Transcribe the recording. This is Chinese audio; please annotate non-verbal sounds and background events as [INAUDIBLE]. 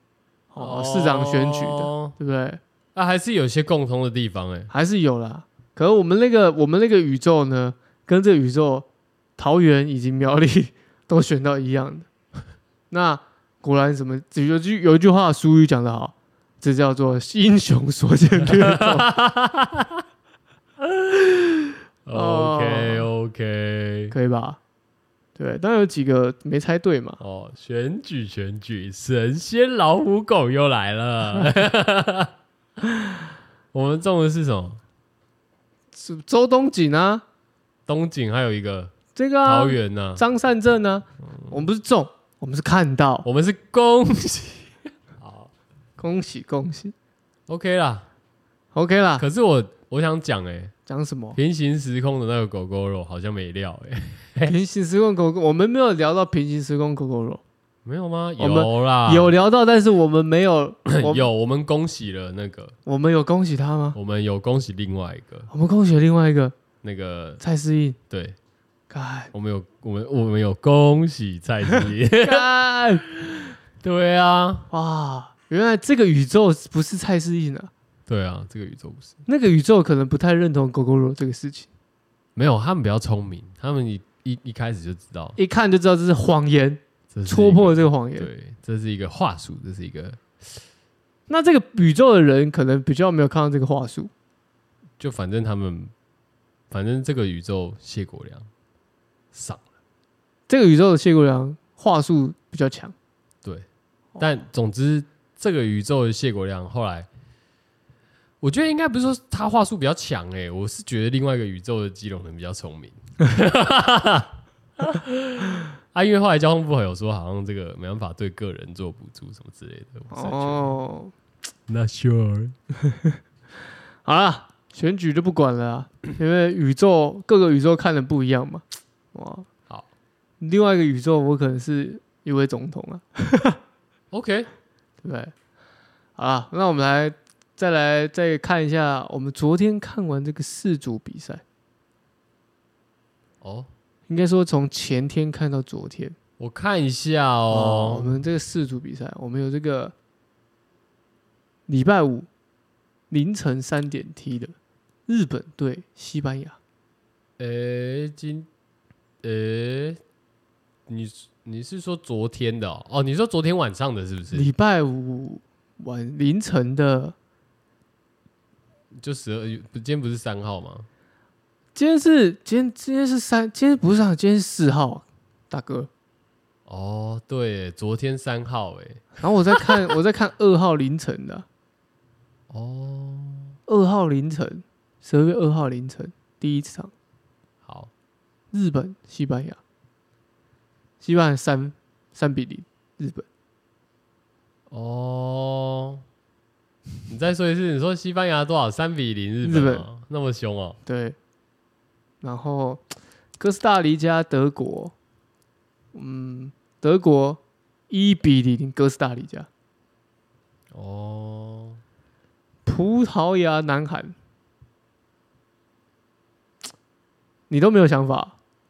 哦，市长选举的，哦对不对？啊，还是有些共通的地方哎、还是有啦。可是我们那个我们那个宇宙呢，跟这个宇宙桃园以及苗栗 [LAUGHS] 都选到一样的。 [LAUGHS] 那果然什么有句有一句话俗语讲得好，这叫做英雄所见略同。哦 OK [LAUGHS] OK，可以吧？对，但有几个没猜对嘛。哦，选举选举，神仙老虎狗又来了。 [LAUGHS] 我们中的是什么？是周东锦啊，东景还有一个这个、 [LAUGHS] 啊、桃园嗯呢、张善政呢、我们不是中，我们是看到，我们是 [LAUGHS] 恭喜好恭喜恭喜，OK 啦。 ，OK 啦。可是我我想讲哎、讲什 [LAUGHS] 么？平行时空的那个狗狗肉好像没料哎、平行时空狗狗，我们没有聊到平行时空狗狗肉， [LAUGHS] 没有吗？我们有啦， [CLEARS THROAT] 有聊到，但是我们没有，我有，我们恭喜了那个，我们有恭喜他吗？我们有恭喜另外一个我们恭喜另外一个那个，蔡思印，对 [LAUGHS] 干我们有我们我们有恭喜蔡司 [LAUGHS] 仪，干对啊哇！原来这个宇宙不是蔡思印啊，对啊，这个宇宙不是那个宇宙可能不太认同狗狗肉这个事情，没有，他们比较聪明，他们一一一开始就知道一看就知道这是谎言，这是一个戳破了这个谎言。对，这是一个话术，这是一个那这个宇宙的人可能比较没有看到这个话术，就反正他们反正这个宇宙谢国良上了，这个宇宙的谢国良话术比较强，对，但总之这个宇宙的谢国良后来。我觉得应该不是说他话术比较强哎、我是觉得另外一个宇宙的基隆人比较聪明。 [LAUGHS] 啊，因为后来交通部还有说，好像这个没办法对个人做补助什么之类的。我是觉得哦， Not sure。好啦，选举就不管了啊，因为宇宙各个宇宙看的不一样嘛。哇，好，另外一个宇宙我可能是一位总统啊， OK，对不对？好啦，那我们来再来再看一下，我们昨天看完这个四组比赛，哦，应该说从前天看到昨天。我看一下哦，我哦。们这个四组比赛，我们有这个礼拜五凌晨三点踢的日本对西班牙，诶、今，诶、你你是说昨天的哦？哦，你说昨天晚上的是不是？礼拜五晚凌晨的，就十二月，不今天不是三号吗？今天是今天今天是三，今天不是上，今天是四号，大哥。哦，对，昨天三号，哎，然后我在 [LAUGHS] 看我在看二号凌晨的哦，二号凌晨，十二月二号凌晨第一场好，日本西班牙，西班牙三三比零日本。哦，你再说一次，你说西班牙多少？三比零日日本本哦，那么凶哦。对，然后哥斯达黎加、德国，嗯，德国一比零哥斯达黎加，哦，葡萄牙、南韩，你都没有想法，